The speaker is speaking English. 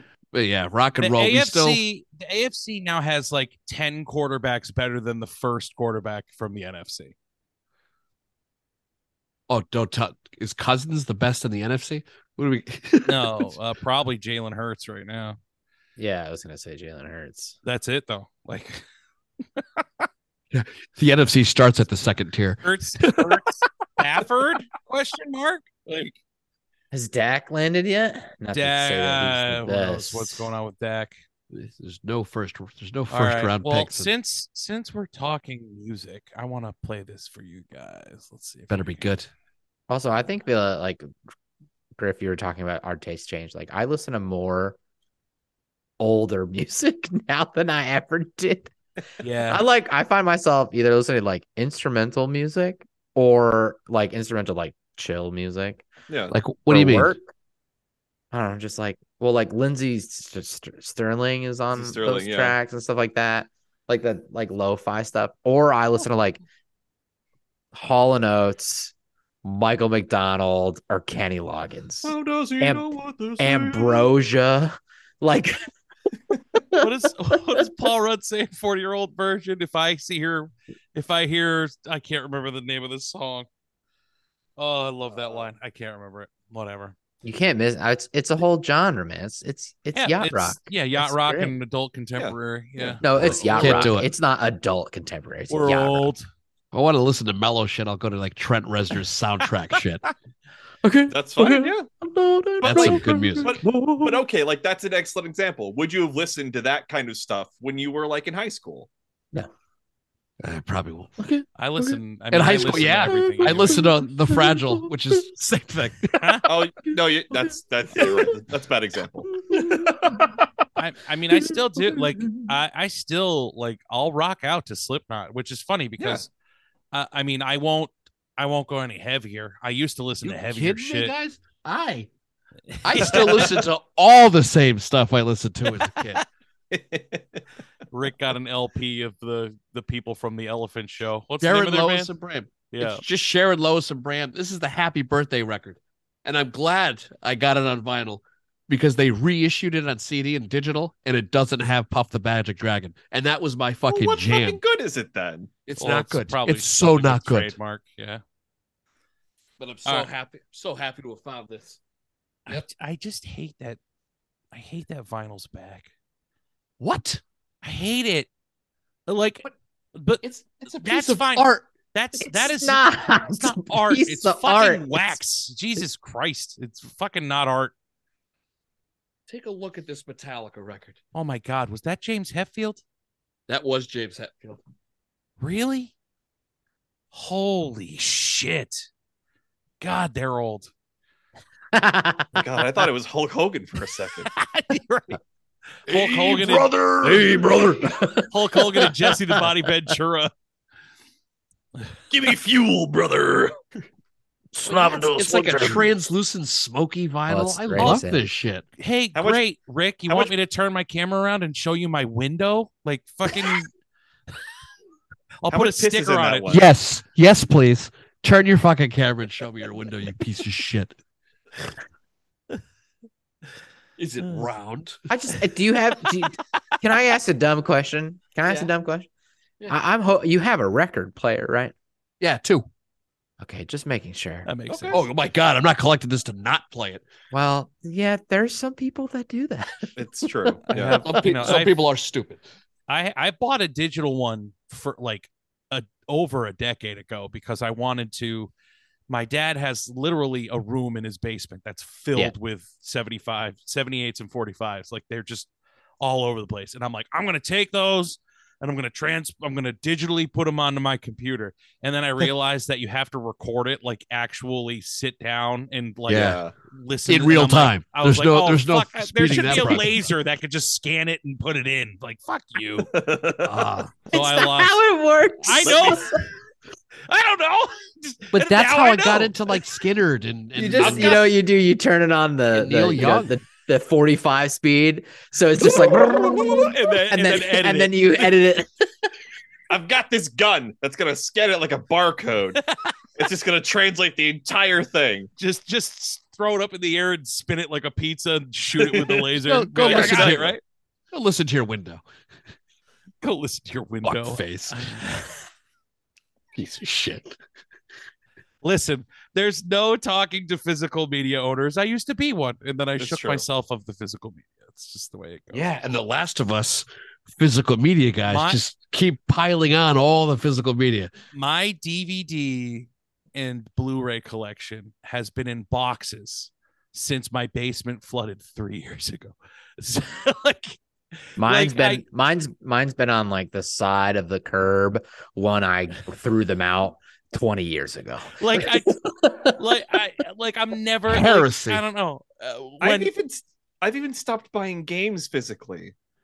But yeah, rock and roll. The we still AFC, the AFC now has like 10 quarterbacks better than the first quarterback from the NFC. oh don't t- is Cousins the best in the NFC? What do we? No, uh, probably Jalen Hurts right now. Yeah, I was gonna say Jalen Hurts. That's it though. Like the NFC starts at the second tier. Hurts, Hurts, Stafford? Question mark? Like Has Dak landed yet? Not to say that he's Dak, the uh, who knows what's best. going on with Dak? There's no first. There's no first All right, round Well, picks. and since since we're talking music, I want to play this for you guys. Let's see. if better we be can- good. Also, I think the like Griff, you were talking about our taste change. Like I listen to more older music now than I ever did. Yeah. I like I find myself either listening to like instrumental music or like instrumental like chill music. yeah, Like, what do for you mean? work. I don't know, just like well, like Lindsey St- St- Sterling is on Sterling, those yeah. tracks and stuff like that, like the like lo-fi stuff. Or I listen to like Hall and Oates, Michael McDonald, or Kenny Loggins, How does he Am- know what this is? Ambrosia. Like what is what does Paul Rudd say in 40 year old version? If I see her, if I hear, I can't remember the name of this song. Oh, I love Uh, that line. I can't remember it. Whatever. you can't miss. It's it's a whole genre, man. It's it's it's yacht it's- rock. Yeah, yacht It's rock great. and adult contemporary. Yeah. No, it's yacht Can't rock. do it. It's not adult contemporary. It's We're yacht rock. old. If I want to listen to mellow shit, I'll go to like Trent Reznor's soundtrack shit. Okay. That's fine. Okay. Yeah, That's some good music. but but okay, like that's an excellent example. Would you have listened to that kind of stuff when you were like in high school? I probably will. I listen. I In mean, high I school, listen to yeah. everything I do. listened to The Fragile, which is same thing. Oh no, you, that's that's you're right. that's a bad example. I, I mean, I still do. Like, I, I still like. I'll rock out to Slipknot, which is funny because, uh, I mean, I won't. I won't go any heavier. I used to listen You to kidding heavier me, shit. guys? I I still listen to all the same stuff I listened to as a kid. Rick got an LP of the the people from the Elephant Show. What's the name Sharon of their Lois band? and Bram. Yeah, It's just Sharon Lois and Bram. This is the happy birthday record. And I'm glad I got it on vinyl because they reissued it on CD and digital and it doesn't have Puff the Magic Dragon. And that was my fucking what jam. fucking good is it then? It's Well, not good. Probably it's so something not with good. Trademark. Yeah. But I'm so All right. happy, so happy to have found this. I, I just hate that. I hate that vinyl's back. What? I hate it. Like, but It's it's a piece That's of fine. art. that's It's that is not. it's not art. piece It's of fucking art. It's- wax. Jesus Christ! It's fucking not art. Take a look at this Metallica record. Oh my God! Was that James Hetfield? That was James Hetfield. Really? Holy shit! God, they're old. God, I thought it was Hulk Hogan for a second. Right. Hulk Hogan and brother. Hey, brother. Hulk Hogan and Jesse the Body Ventura. Give me fuel, brother. it's, it's like a translucent smoky vinyl. that's I great. love Is it? this shit. Hey, How much- great, Rick. You how want much- me to turn my camera around and show you my window? Like fucking. I'll How put a much piss is sticker in on that it. one? Yes, yes, please. Turn your fucking camera and show me your window, you piece of shit. Is it round? I just uh, do you have? Do you, can I ask a dumb question? Can I ask Yeah. a dumb question? Yeah. I, I'm ho- you have a record player, right? Yeah, two. Okay, just making sure. That makes sense. Oh my god, I'm not collecting this to not play it. well, yeah, there's some people that do that. It's true. I Yeah. have- Some, you pe- know, some I've- people are stupid. I I bought a digital one for like a over a decade ago because I wanted to. My dad has literally a room in his basement that's filled with 75, 78s and 45s. Like they're just all over the place. And I'm like, I'm going to take those and I'm going to trans, I'm going to digitally put them onto my computer. And then I realized that you have to record it, like actually sit down and like Yeah. listen In and I'm real like- time. I was like, There's no oh, there's no fuck, there speeding should that be a process. laser that could just scan it and put it in. Like, fuck you. Ah. So I lost. it works. I know. I don't know. Just- but and that's now how I, got know. into like Skinnerd and, and You just I've you know what you do you turn it on the And the, Neil you know, Young. the the 45 speed, so it's just like and then, and then edit and it. then you edit it. I've got this gun that's gonna scan it like a barcode. it's just gonna translate the entire thing. just just throw it up in the air and spin it like a pizza and shoot it with a laser. Go- Be go like, I listen got to it, it. right? Go listen to your window. Go listen to your Fuck window. face. Piece of shit. Listen, there's no talking to physical media owners. I used to be one, and then I That's shook true. myself of the physical media. It's just the way it goes. Yeah, and the Last of Us physical media guys My- just keep piling on all the physical media. my DVD and Blu-ray collection has been in boxes since my basement flooded three years ago. So, like, Mine's Like, been I- mine's mine's been on like the side of the curb when I threw them out 20 years ago. like I, like I, like I'm never. like, Heresy. I don't know. Uh, I've when even I've even stopped buying games physically.